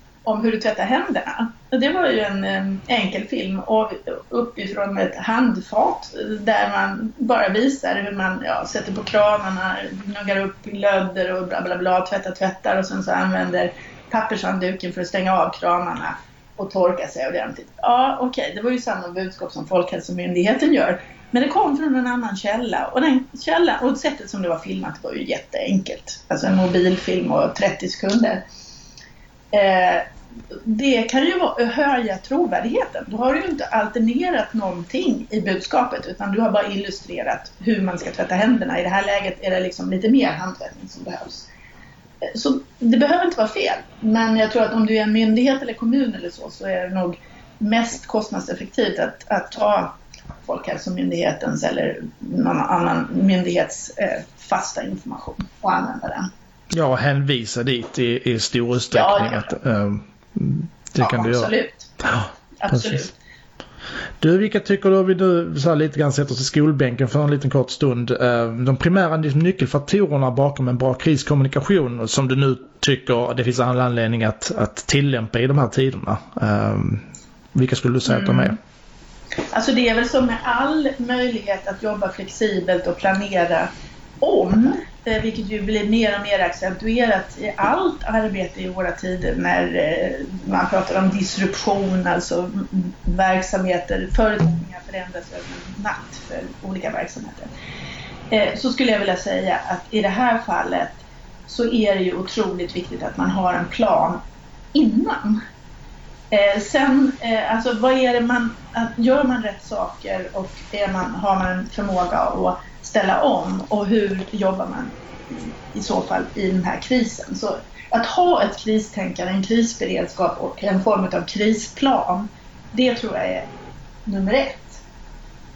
om hur du tvättar händerna. Det var ju en enkel film och uppifrån ett handfat där man bara visar hur man ja, sätter på kranarna, gnuggar upp glöder och bla bla bla, tvättar, tvättar och sen så använder pappershandduken för att stänga av kranarna och torka sig ordentligt. Ja, okej, okay, det var ju samma budskap som Folkhälsomyndigheten gör. Men det kom från en annan källa och den källa, och sättet som det var filmat var ju jätteenkelt. Alltså en mobilfilm och 30 sekunder. Eh, det kan ju höja trovärdigheten. Då har du ju inte alternerat någonting i budskapet utan du har bara illustrerat hur man ska tvätta händerna. I det här läget är det liksom lite mer handtvättning som behövs. Så det behöver inte vara fel. Men jag tror att om du är en myndighet eller kommun eller så, så är det nog mest kostnadseffektivt att, att ta Folkhälsomyndighetens eller någon annan myndighets eh, fasta information och använda den. Ja, hänvisa dit i, i stor utsträckning. Ja, att, äh, det ja, kan du absolut. göra. Ja, absolut. Du, vilka tycker du, vi nu så här lite grann sätter oss i skolbänken för en liten kort stund. Eh, de primära nyckelfaktorerna bakom en bra kriskommunikation som du nu tycker det finns all anledning att, att tillämpa i de här tiderna. Eh, vilka skulle du säga att de är? Mm. Alltså det är väl som med all möjlighet att jobba flexibelt och planera om, eh, vilket ju blir mer och mer accentuerat i allt arbete i våra tider när eh, man pratar om disruption, alltså verksamheter, förutsättningar förändras över en natt för olika verksamheter. Eh, så skulle jag vilja säga att i det här fallet så är det ju otroligt viktigt att man har en plan innan. sen, alltså vad är det man, gör man rätt saker och är man, har man en förmåga att ställa om och hur jobbar man i så fall i den här krisen. Så att ha ett kristänkande, en krisberedskap och en form av krisplan, det tror jag är nummer ett.